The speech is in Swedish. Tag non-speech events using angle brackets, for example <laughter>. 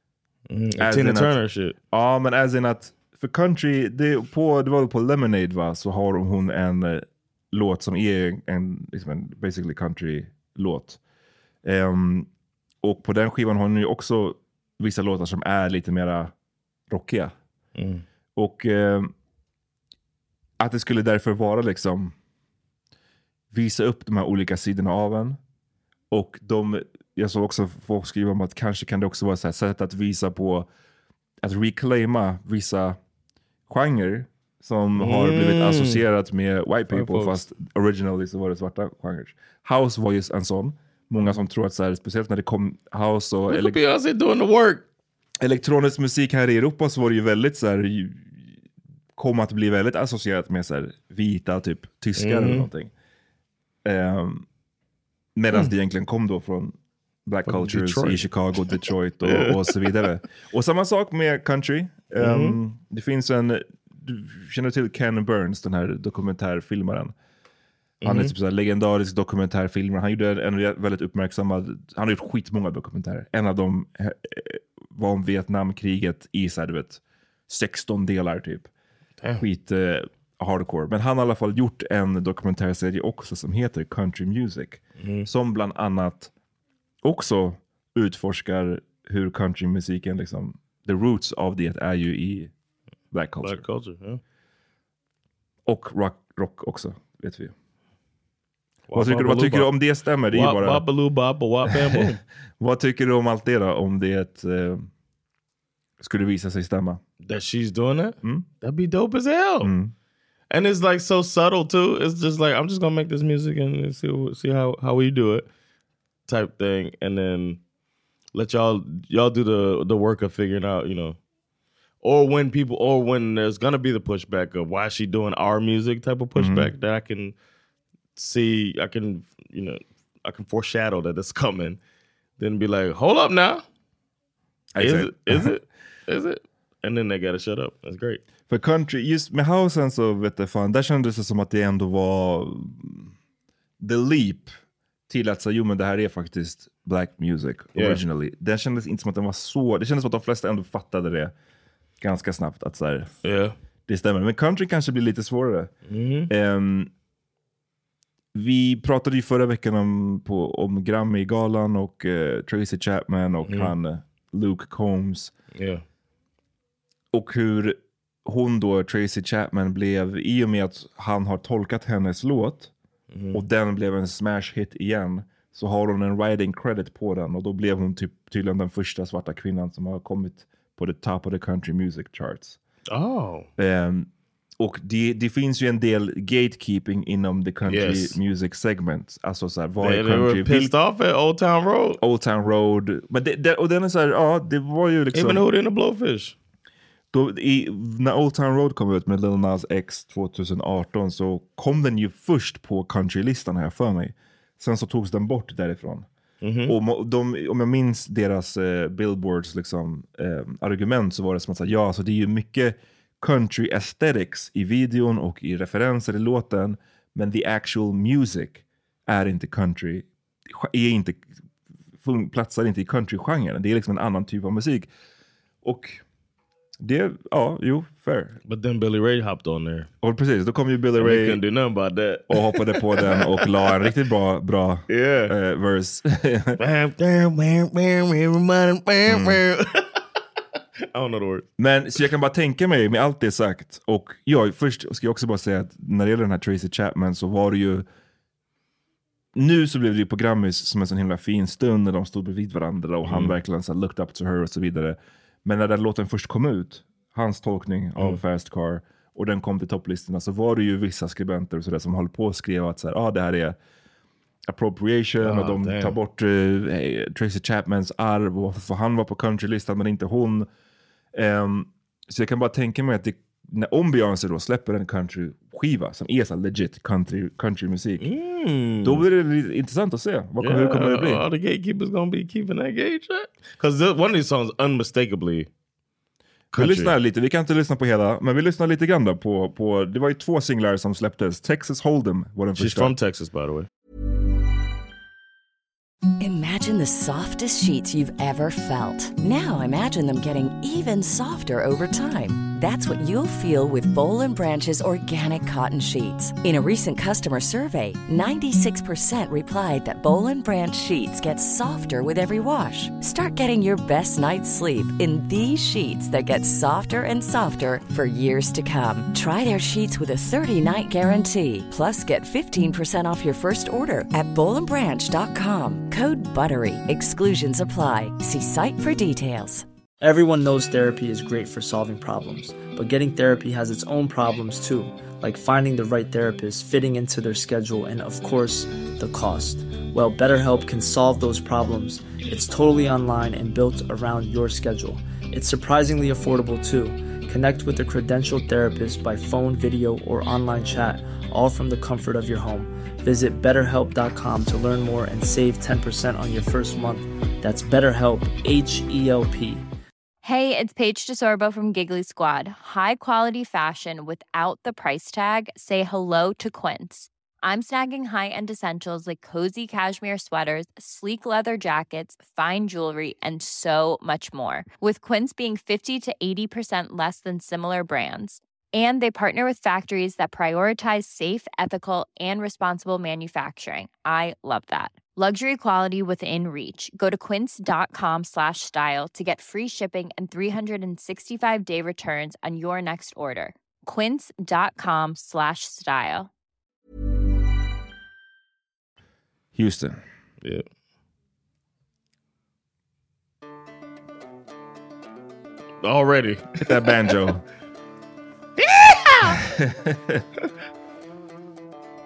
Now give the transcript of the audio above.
Mm, Tina Turner shit. Ja, men as in att för country, det, på, det var på Lemonade va, så har hon en eh, låt som är en, liksom en basically country-låt. Ehm, Och på den skivan har hon ju också vissa låtar som är lite mera rockiga. Mm. Och eh, att det skulle därför vara liksom visa upp de här olika sidorna av en. Och de, jag såg också folk skriva om att kanske kan det också vara ett sätt att visa på att reclaima vissa genrer som har blivit Mm. associerat med white people folks. fast originally så var det svarta genrer. House var just en sån. Många som tror att så här, speciellt när det kom house och Look doing the work. elektronisk musik här i Europa så var det ju väldigt så här, kom att bli väldigt associerat med så här, vita typ tyskar eller Mhm. någonting. Um, Medan det egentligen kom då från black Från cultures Detroit. i Chicago, <laughs> Detroit och, och så vidare. Och samma sak med country. Um, Det finns en, du känner till Ken Burns, den här dokumentärfilmaren. Han är typ så legendarisk dokumentärfilmare. Han gjorde en, en väldigt uppmärksammad, han har gjort skitmånga dokumentärer. En av dem eh, var om Vietnamkriget i så här, du vet, 16 delar typ. Damn. Skit eh, hardcore. Men han har i alla fall gjort en dokumentärserie också som heter Country Music. Som bland annat också utforskar hur countrymusiken, liksom, the roots av det är ju i black culture. Black culture. Yeah. Och rock, rock också, vet vi. Vad tycker, du, vad tycker du om det stämmer? Det är ju bara, <laughs> vad tycker du om allt det då? Om det eh, skulle visa sig stämma? that she's doing that, Mm. that'd be dope as hell. Mm. And it's like so subtle too. It's just like I'm just gonna make this music and see see how how we do it, type thing, and then let y'all y'all do the the work of figuring out, you know, or when people or when there's gonna be the pushback of why is she doing our music type of pushback mm-hmm. that I can see, I can you know, I can foreshadow that it's <laughs> coming. Then be like, hold up now, is it is <laughs> it is it? And then they gotta shut up. That's great. För country, just med housen så vet jag fan, där kändes det som att det ändå var the leap till att säga, jo men det här är faktiskt black music Yeah. originally. Det kändes inte som att den var så, det kändes som att de flesta ändå fattade det ganska snabbt att så här, Yeah. det stämmer. Men country kanske blir lite svårare. Ehm, vi pratade ju förra veckan om, på, om Grammy-galan och eh, Tracy Chapman och han eh, Luke Combs. Yeah. Och hur hon då, Tracy Chapman, blev, i och med att han har tolkat hennes låt och den blev en smash hit igen, så har hon en writing credit på den och då blev hon typ, tydligen den första svarta kvinnan som har kommit på the top of the country music charts. Oh. Ehm, och det, det finns ju en del gatekeeping inom the country Yes. music segment. Alltså så här, vad är they were country? pissed off at Old Town Road. Old Town Road. Men det, det, och den är så här, ja det var ju liksom... Even Hootie and the Blowfish. Då, i, när Old Town Road kom ut med Lil Nas X 2018 så kom den ju först på countrylistan jag för mig. Sen så togs den bort därifrån. Och mo- de, om jag minns deras eh, Billboards liksom, eh, argument så var det som att ja, så det är ju mycket country aesthetics i videon och i referenser i låten. Men the actual music är inte country, är inte, platsar inte i countrygenren. Det är liksom en annan typ av musik. Och det, ja, jo, fair. But then Billy Ray hopped on there. Och precis, då kom ju Billy And Ray do nothing about that. och hoppade på den <laughs> och la en riktigt bra, bra Yeah. eh, verse. <laughs> I don't know the word. Men så jag kan bara tänka mig med allt det sagt, och ja, först ska jag också bara säga att när det gäller den här Tracy Chapman så var det ju nu så blev det ju på Grammys som en sån himla fin stund när de stod bredvid varandra och han verkligen så looked up to her och så vidare. Men när den låten först kom ut, hans tolkning av Fast Car, och den kom till topplistorna så var det ju vissa skribenter och så som höll på och skrev att så här, ah, det här är appropriation Ah, och de damn. tar bort eh, Tracy Chapmans arv och varför han vara på countrylistan men inte hon. Ehm, så jag kan bara tänka mig att det, om Beyoncé då släpper en countryskiva som är så legit country, countrymusik, då blir det lite intressant att se. Vad, Hur kommer det bli? All the gatekeepers gonna be keeping that gauge Because one of these songs unmistakably Vi country. lyssnar lite, vi kan inte lyssna på hela, men vi lyssnar lite grann då på, på det var ju två singlar som släpptes. Texas Hold'em var den She's första. from Texas, by the way. Imagine the softest sheets you've ever felt. Now imagine them getting even softer over time. That's what you'll feel with Bowl and Branch's organic cotton sheets. In a recent customer survey, 96% replied that Bowl and Branch sheets get softer with every wash. Start getting your best night's sleep in these sheets that get softer and softer for years to come. Try their sheets with a 30-night guarantee. Plus, get 15% off your first order at bowlandbranch.com. Code BUTTERY. Exclusions apply. See site for details. Everyone knows therapy is great for solving problems, but getting therapy has its own problems too, like finding the right therapist, fitting into their schedule, and of course, the cost. Well, BetterHelp can solve those problems. It's totally online and built around your schedule. It's surprisingly affordable too. Connect with a credentialed therapist by phone, video, or online chat, all from the comfort of your home. Visit betterhelp.com to learn more and save 10% on your first month. That's BetterHelp, H E L P. Hey, it's Paige DeSorbo from Giggly Squad. High quality fashion without the price tag. Say hello to Quince. I'm snagging high-end essentials like cozy cashmere sweaters, sleek leather jackets, fine jewelry, and so much more. With Quince being 50 to 80% less than similar brands. And they partner with factories that prioritize safe, ethical, and responsible manufacturing. I love that. Luxury quality within reach. Go to quince.com slash style to get free shipping and 365 day returns on your next order. Quince.com slash style. Houston. Yeah. Already. Hit that banjo. <laughs> This <laughs>